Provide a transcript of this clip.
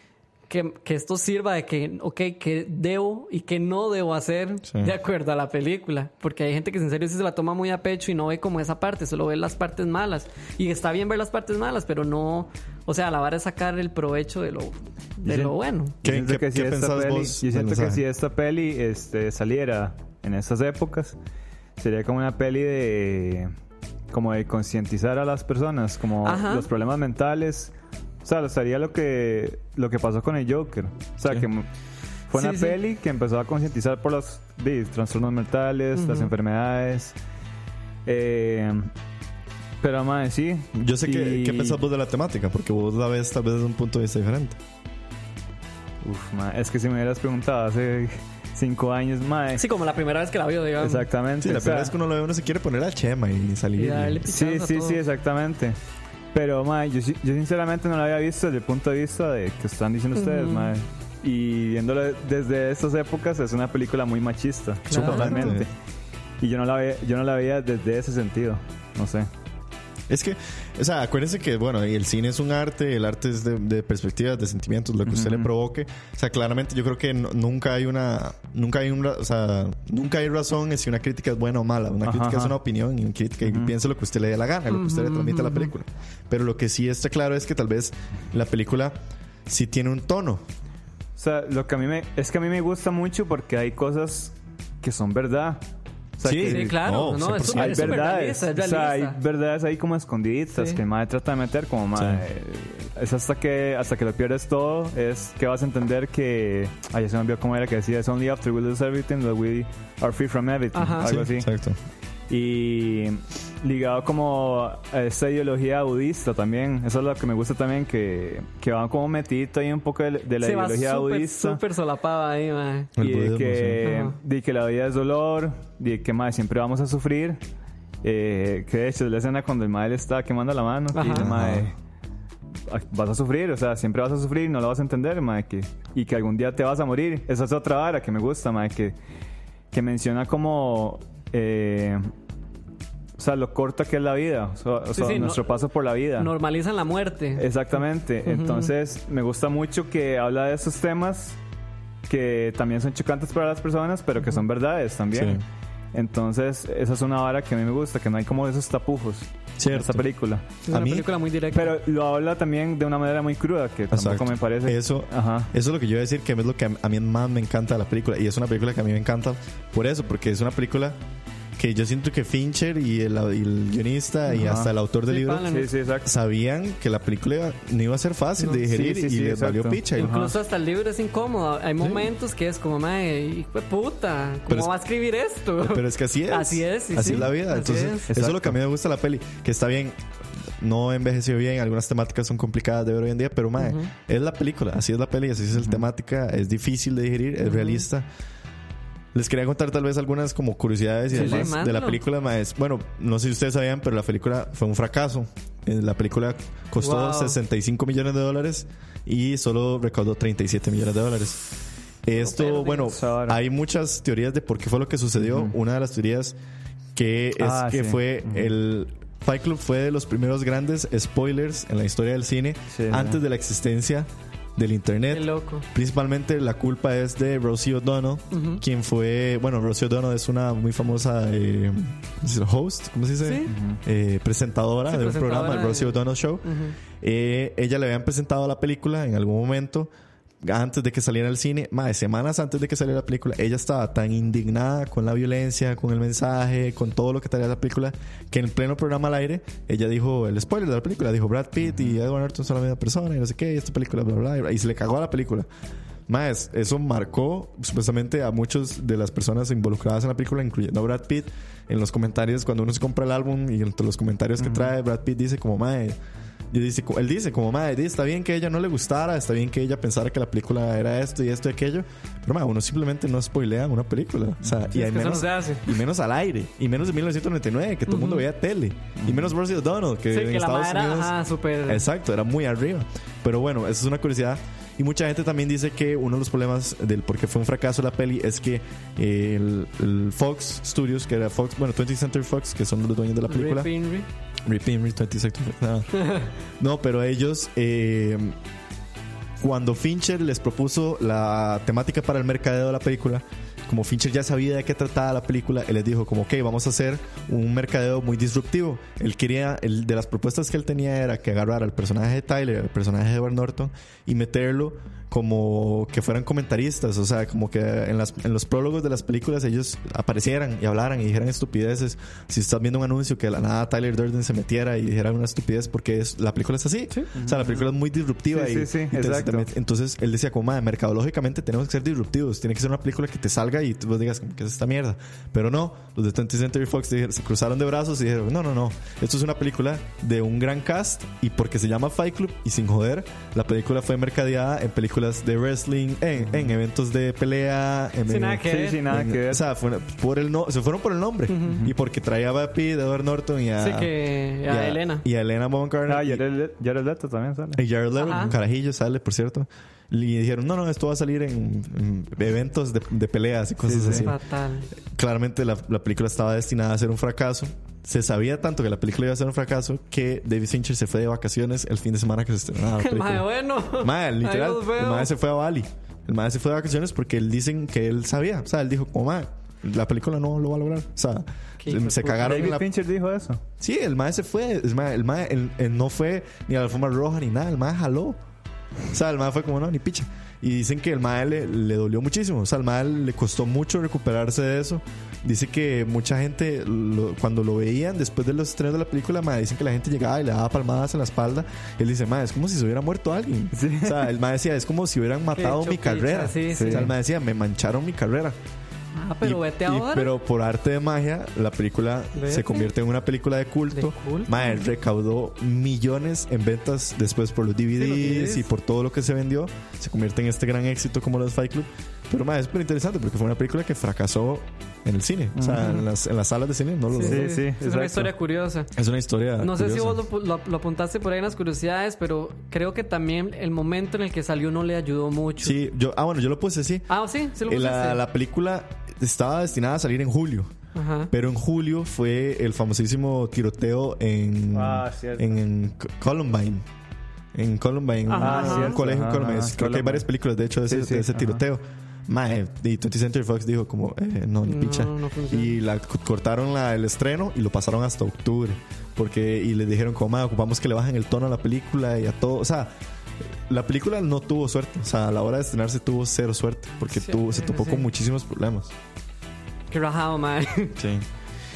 que, que esto sirva de que, ok, que debo y que no debo hacer Sí. de acuerdo a la película. Porque hay gente que en serio sí se la toma muy a pecho y no ve como esa parte, solo ve las partes malas. Y está bien ver las partes malas, pero no, o sea, a la vara es sacar el provecho de lo, de lo bueno. ¿Qué, Yo siento qué- que si qué esta pensás peli- vos? Yo del siento que mensaje? si esta peli este, saliera en estas épocas, sería como una peli de. como de concientizar a las personas, como Ajá. los problemas mentales. O sea, sería lo que, lo que pasó con el Joker. O sea, Sí. que fue Sí, una sí. peli que empezó a concientizar por los di, trastornos mentales, las enfermedades. Eh, pero, más sí. Yo sé que, Y- qué pensás vos de la temática, porque vos la ves tal vez desde un punto de vista diferente. Uf, ma, es que si me hubieras preguntado hace cinco años, más Sí, como la primera vez que la vio, digamos. Exactamente. Sí, la o sea, primera vez que uno lo ve, uno se quiere poner la chema y salir. Y darle Sí, pichazo a sí, todo. sí, exactamente. Pero, mae, yo, sí- yo sinceramente no lo había visto desde el punto de vista de que están diciendo ustedes, mae. Y viéndolo desde estas épocas, es una película muy machista. Claro. Totalmente. Y yo no, la veía, yo no la veía desde ese sentido. No sé. Es que, o sea, acuérdense que, bueno, el cine es un arte, el arte es de, de perspectivas, de sentimientos, lo que usted le provoque. O sea, claramente yo creo que no- nunca hay una, nunca hay un, ra- o sea, nunca hay razón en si una crítica es buena o mala. Una Ajá, crítica es ajá. una opinión y un crítica piensa lo que usted le dé la gana, lo que usted le transmite a la película. Pero lo que sí está claro es que tal vez la película sí tiene un tono. O sea, lo que a mí me. Es que a mí me gusta mucho porque hay cosas que son verdad. O sea, Sí, que- Sí, claro. No, No, Pues es 100%. súper Pues hay es súper verdades, realista, es o sea, hay realista. verdades ahí como escondiditas Sí. que el madre trata de meter como madre. Es hasta que hasta que lo pierdes todo, es que vas a entender que ay, ya se me olvidó cómo era que decía, it's only after we lose everything that we are free from everything, Ajá. algo así. Exacto. Y ligado como a esta ideología budista también, eso es lo que me gusta también que que van como metidito ahí un poco de, de la Se va ideología súper, budista súper solapada ahí, mae. El y de budismo, que, sí. Ajá. de que la vida es dolor, de que más siempre vamos a sufrir. eh, que de hecho es la escena cuando el mae le está quemando la mano, que Ajá. el mae, "Ay, vas a sufrir, o sea, siempre vas a sufrir, no lo vas a entender, mae, que, y que algún día te vas a morir. Esa es otra vara que me gusta, mae, que, que menciona como... eh, o sea, lo corta que es la vida, o sea, o sea, sí, no- nuestro paso por la vida. Normalizan la muerte. Exactamente. Entonces, me gusta mucho que habla de esos temas que también son chocantes para las personas, pero que son verdades también. Sí. Entonces, esa es una vara que a mí me gusta, que no hay como esos tapujos en Cierto. esta película. Es una A mí- película muy directa. Pero lo habla también de una manera muy cruda, que tampoco Exacto. me parece. Eso, Ajá. eso es lo que yo iba a decir, que es lo que a mí más me encanta de la película. Y es una película que a mí me encanta por eso, porque es una película que yo siento que Fincher y el, y el guionista y Ajá. hasta el autor del Sí, libro pana, Sí, sí, exacto. sabían que la película iba- no iba a ser fácil No. de digerir Sí, sí, y sí, les exacto. valió picha. Y- Ajá. Incluso hasta el libro es incómodo. Hay momentos que es como, madre, hijo de puta, ¿cómo Pero es- va a escribir esto? Pero es que así es. Así es, sí, así sí. es la vida. Así es. Entonces, eso es lo Exacto. que a mí me gusta de la peli. Que está bien, no envejeció bien. Algunas temáticas son complicadas de ver hoy en día, pero mae, es la película. Así es la peli, así es la temática. Es difícil de digerir, es realista. Les quería contar tal vez algunas como curiosidades y Sí, sí, demás de la mándalo. película. mae. Es- Bueno, no sé si ustedes sabían, pero la película fue un fracaso. Eh, La película costó Wow. 65 millones de dólares y solo recaudó 37 millones de dólares. Esto, perdimos. bueno, Esa vara. hay muchas teorías de por qué fue lo que sucedió. Una de las teorías que es Ah, que sí. fue el Fight Club fue de los primeros grandes spoilers en la historia del cine Sí, sí. antes de la existencia del internet. Qué loco. Principalmente la culpa es de Rosie O'Donnell, quien fue, bueno, Rosie O'Donnell es una muy famosa eh, ¿cómo se dice? host, ¿cómo se dice? Sí. Eh, presentadora Sí, de un presentadora programa, el de- Rosie O'Donnell Show. Eh, ella le habían presentado la película en algún momento antes de que saliera al cine, más de semanas antes de que saliera la película, ella estaba tan indignada con la violencia, con el mensaje, con todo lo que traía la película, que en pleno programa al aire, ella dijo el spoiler de la película, dijo Brad Pitt y Edward Norton son la misma persona y no sé qué, y esta película, bla, bla, bla, y se le cagó a la película. Más, eso marcó supuestamente a muchas de las personas involucradas en la película, incluyendo a Brad Pitt, en los comentarios, cuando uno se compra el álbum y entre los comentarios que trae, Brad Pitt dice como, mae, Y dice, él dice, como madre, está bien que a ella no le gustara, está bien que ella pensara que la película era esto y esto y aquello, pero madre, uno simplemente no spoilea una película. O sea, y, hay que eso no menos, se hace. y menos al aire, y menos en 1999, que todo el mundo veía tele, y menos Rosie O'Donnell, que Sí, en que la Estados madre era, Unidos. ajá, súper. Exacto, era muy arriba. Pero bueno, esa es una curiosidad. Y mucha gente también dice que uno de los problemas del por qué fue un fracaso la peli es que eh, el, el Fox Studios, que era Fox, bueno, 20th Century Fox, que son los dueños de la película. Rip in, rip. Rip in, rip, 20th Century Fox, nada. No, pero ellos, eh, cuando Fincher les propuso la temática para el mercadeo de la película, como Fincher ya sabía de qué trataba la película, él les dijo como, ok, vamos a hacer un mercadeo muy disruptivo. Él quería, él- de las propuestas que él tenía era que agarrara al personaje de Tyler, al personaje de Edward Norton, y meterlo como que fueran comentaristas, o sea, como que en, las- en los prólogos de las películas ellos aparecieran y hablaran y dijeran estupideces. Si estás viendo un anuncio que de la nada Tyler Durden se metiera y dijera una estupidez porque es, la película es así. O sea, la película es muy disruptiva Sí, y, sí, sí, y te- exacto. te met- entonces él decía, como, "Mae, mercadológicamente tenemos que ser disruptivos. Tiene que ser una película que te salga y tú vos digas, como, ¿qué es esta mierda? Pero no, los de 20th Century Fox dijeron- se cruzaron de brazos y dijeron, no, no, no. Esto es una película de un gran cast y porque se llama Fight Club y sin joder, la película fue mercadeada en películas de wrestling, en, en eventos de pelea, en Sin nada que Sí, ver. sí, nada en- que ver. O sea, fue una- por el no, se fueron por el nombre y porque traía a Brad Pitt, a Edward Norton y a, Sí, que y a Elena. Ah, y a Elena Bonham Carter Ah, y- Jared Le- Jared Leto también sale. y Jared Leto, Ajá. un carajillo, sale, por cierto. Le dijeron, no, no, esto va a salir en, en eventos de, de peleas y cosas Sí, sí. así. Fatal. Claramente la, la película estaba destinada a ser un fracaso. Se sabía tanto que la película iba a ser un fracaso que David Fincher se fue de vacaciones el fin de semana que se estrenaba la Mae, película. bueno. Mae, literal, Ahí los el veo. mae se fue a Bali. El mae se fue de vacaciones porque él dicen que él sabía. O sea, él dijo, como mae, la película no lo va a lograr. O sea, Qué hijo de se puta. cagaron en David la Fincher dijo eso. Sí, el mae se fue. Es más, El mae, el- el no fue ni a la alfombra roja ni nada. El mae jaló. O sea, el mae fue como no, ni picha. Y dicen que el mae le, le dolió muchísimo. O sea, el mae le costó mucho recuperarse de eso. Dice que mucha gente, lo- cuando lo veían después de los estrenos de la película, mae, dicen que la gente llegaba y le daba palmadas en la espalda. Él dice, mae, es como si se hubiera muerto alguien. O sea, el mae decía, es como si hubieran matado mi chopicha, carrera. sí, O sí. sea, el mae decía, me mancharon mi carrera. Ah, pero Y- vete y- ahora. pero por arte de magia, la película se Vete. convierte en una película de culto. De culto. Mae, recaudó millones en ventas después por los DVDs, DVDs. y por todo lo que se vendió. Se convierte en este gran éxito como los Fight Club. Pero mae, es súper interesante porque fue una película que fracasó en el cine. O sea, en las, en las salas de cine no lo logró. Sí, sí, Es exacto. una historia curiosa. Es una historia. No sé si Ah, curiosa. vos lo, lo- lo apuntaste por ahí en las curiosidades, pero creo que también el momento en el que salió no le ayudó mucho. Sí, yo, ah, bueno, yo lo puse así. Ah, sí, sí lo Eh, la, pusiste. la película estaba destinada a salir en julio. Ajá. Pero en julio fue el famosísimo tiroteo en, Ah, cierto. en, en C- Columbine. En Columbine, Ajá. un- Ah, un, cierto. colegio en Ajá, Columbine. ajá, Creo que hay Columbine. varias películas, de hecho, de ese, Sí, sí, de ese ajá. tiroteo. Mae, y 20th Century Fox dijo como, eh, no, ni No, picha. no funciona. y la c- cortaron la- el estreno y lo pasaron hasta octubre. Porque, y les dijeron como, "Mae, ocupamos que le bajen el tono a la película y a todo. O sea, la película no tuvo suerte. O sea, a la hora de estrenarse tuvo cero suerte. Porque Sí, tuvo, se sí, topó sí. con muchísimos problemas. Qué rajado, madre. Sí.